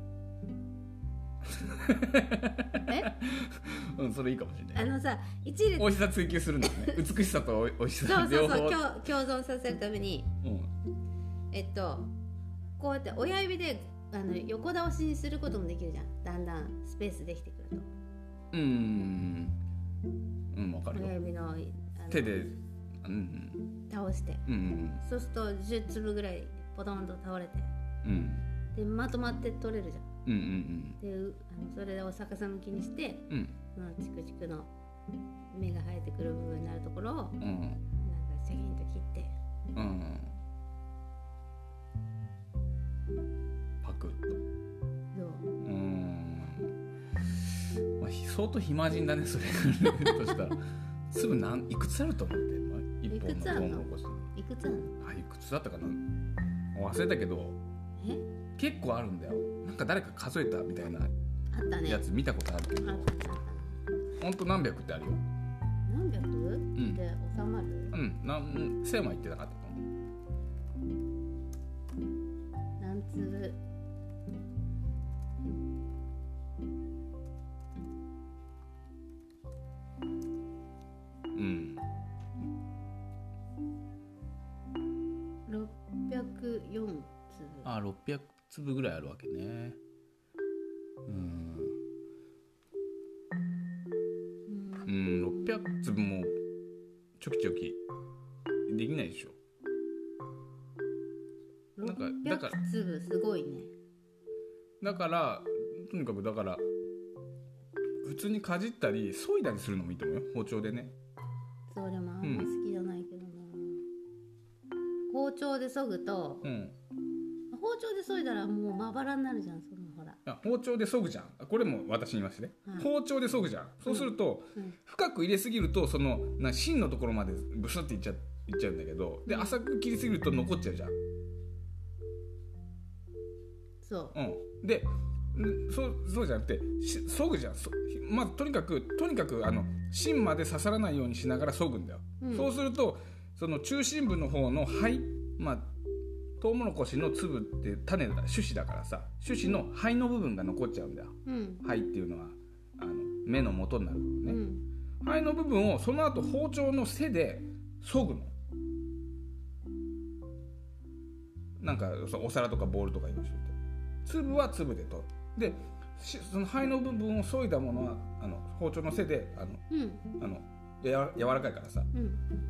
べたらえうんそれいいかもしれなあいのさ一列美味しさ追求するんだよね美しさと美味しそさうそ両うそ方う共共存させるためにうんえっとこうやって親指であの横倒しにすることもできるじゃんだんだんスペースできてくるうんうんわかとるよ親指のあの手でうん倒してうんうんそうすると10粒ぐらいポトンと倒れてうんでまとまって取れるじゃんうんうんでうあのそれを逆さ向きにしてうんうんそのチクチクの芽が生えてくる部分になるところをなんかうんシャキンと切ってうんパクッとどううーん、まあ、ひ相当暇人だねそれとしたら粒なんいくつあると思ってんの一本いくつあのんトのウモロコシいくつなのあいくつだったかな忘れたけどえ結構あるんだよなんか誰か数えたみたいなあったねやつ見たことあるけどあったあったほんと何百ってあるよ何百んって収まる、うんなん1000は言ってなかったと思う何粒うん604粒あ600粒ぐらいあるわけねうんうんうん600粒もちょきちょきできないでしょなんかだから600粒すごいねだからとにかくだから普通にかじったり削いだりするのもいいと思うよ包丁でねそれもあんま好きじゃないけどな、包丁で削ぐとうん包丁で削いだらもうまばらになるじゃんそのほら、あ包丁で削ぐじゃんあこれも私に言いますね、はい包丁で削ぐじゃんそうすると、うん深く入れすぎるとそのな芯のところまでブスっていっちゃいっちゃうんだけどで浅く切りすぎると残っちゃうじゃんそううん、でんそうそうじゃなくてし削ぐじゃんそまずとにかくとにかくあの芯まで刺さらないようにしながら削ぐんだよ、うんそうするとその中心部の方の肺まあトウモロコシの粒って種だ種子だからさ種子の肺の部分が残っちゃうんだようん肺っていうのはあの目の元になる部分うね、ん肺の部分をその後包丁の背で削ぐのなんかそうお皿とかボールとか用意しておいて粒は粒で取るでしその肺の部分を削いだものはあの包丁の背であのうんあのやわ柔らかいからさうん